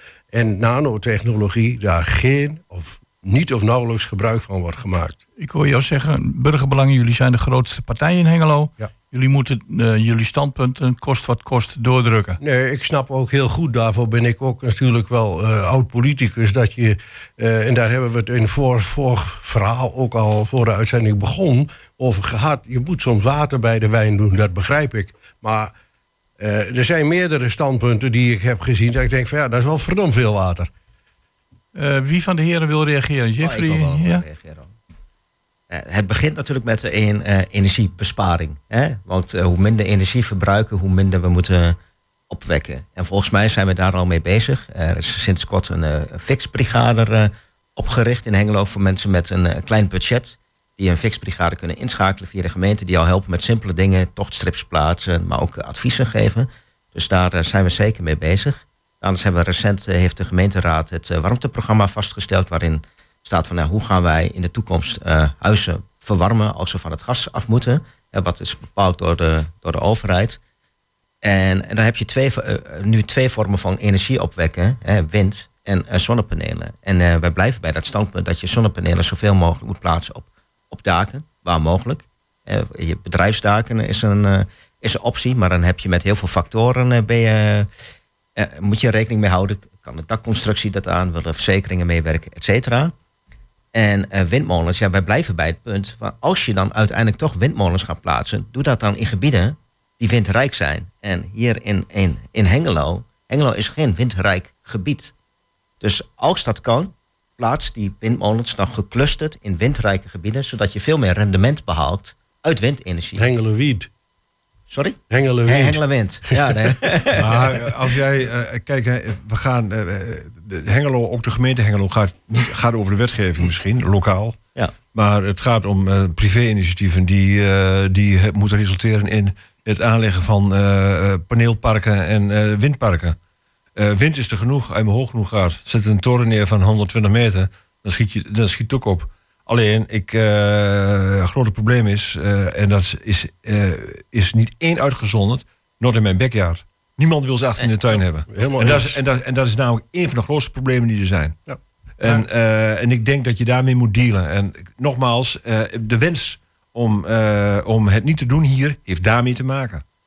en nanotechnologie, daar geen of niet of nauwelijks gebruik van wordt gemaakt. Ik hoor jou zeggen, burgerbelangen, jullie zijn de grootste partij in Hengelo. Ja. Jullie moeten eh, jullie standpunten, kost wat kost, doordrukken. Nee, ik snap ook heel goed, daarvoor ben ik ook natuurlijk wel eh, oud-politicus, dat je, eh, en daar hebben we het in voor, voor verhaal ook al voor de uitzending begon, over gehad. Je moet soms water bij de wijn doen, dat begrijp ik. Maar eh, er zijn meerdere standpunten die ik heb gezien, dat ik denk van ja, dat is wel verdomd veel water. Eh, wie van de heren wil reageren? Oh, Jeffrey? ik wil wel ja? reageren. Eh, het begint natuurlijk met een, eh, energiebesparing. Hè? Want hoe minder energie verbruiken, hoe minder we moeten opwekken. En volgens mij zijn we daar al mee bezig. Er is sinds kort een eh, fixbrigade eh, opgericht in Hengelo voor mensen met een klein budget. Die een fixbrigade kunnen inschakelen via de gemeente. Die al helpen met simpele dingen, tochtstrips plaatsen, maar ook eh, adviezen geven. Dus daar eh, zijn we zeker mee bezig. Anders hebben we recent, eh, heeft de gemeenteraad het warmteprogramma vastgesteld. Waarin staat van nou, hoe gaan wij in de toekomst huizen verwarmen als ze van het gas af moeten. Wat is bepaald door de, door de overheid. En, dan heb je twee, nu twee vormen van energie opwekken. Wind en zonnepanelen. En wij blijven bij dat standpunt dat je zonnepanelen zoveel mogelijk moet plaatsen op, op daken. Waar mogelijk. Je bedrijfsdaken is een, eh, is een optie. Maar dan heb je met heel veel factoren eh, ben je, eh, moet je rekening mee houden. Kan de dakconstructie dat aan? Willen verzekeringen meewerken? Et cetera. En windmolens, ja, wij blijven bij het punt van als je dan uiteindelijk toch windmolens gaat plaatsen, doe dat dan in gebieden die windrijk zijn. En hier in, in, in Hengelo, Hengelo is geen windrijk gebied. Dus als dat kan, plaats die windmolens dan geclusterd in windrijke gebieden, zodat je veel meer rendement behaalt uit windenergie. Hengelenwied. Sorry? Hengelenwied. Hengelenwind. Ja, nee. Maar eh, als jij, eh, kijk, we gaan, eh, de Hengelo, ook de gemeente Hengelo gaat, niet, gaat over de wetgeving misschien, lokaal. Ja. Maar het gaat om eh, privé-initiatieven die, eh, die moeten resulteren in het aanleggen van paneelparken en eh, windparken. Eh, wind is er genoeg, als je maar hoog genoeg gaat. Zet een toren neer van 120 meter, dan schiet, je, dan schiet het ook op. Alleen, ik, eh, het grote probleem is, eh, en dat is, eh, is niet één uitgezonderd, not in mijn backyard. Niemand wil ze achter in de tuin hebben. Helemaal En dat, is, en, dat, en dat is namelijk een van de grootste problemen die er zijn. Ja. En, eh, en ik denk dat je daarmee moet dealen. En nogmaals, eh, de wens om, eh, om het niet te doen hier heeft daarmee te maken.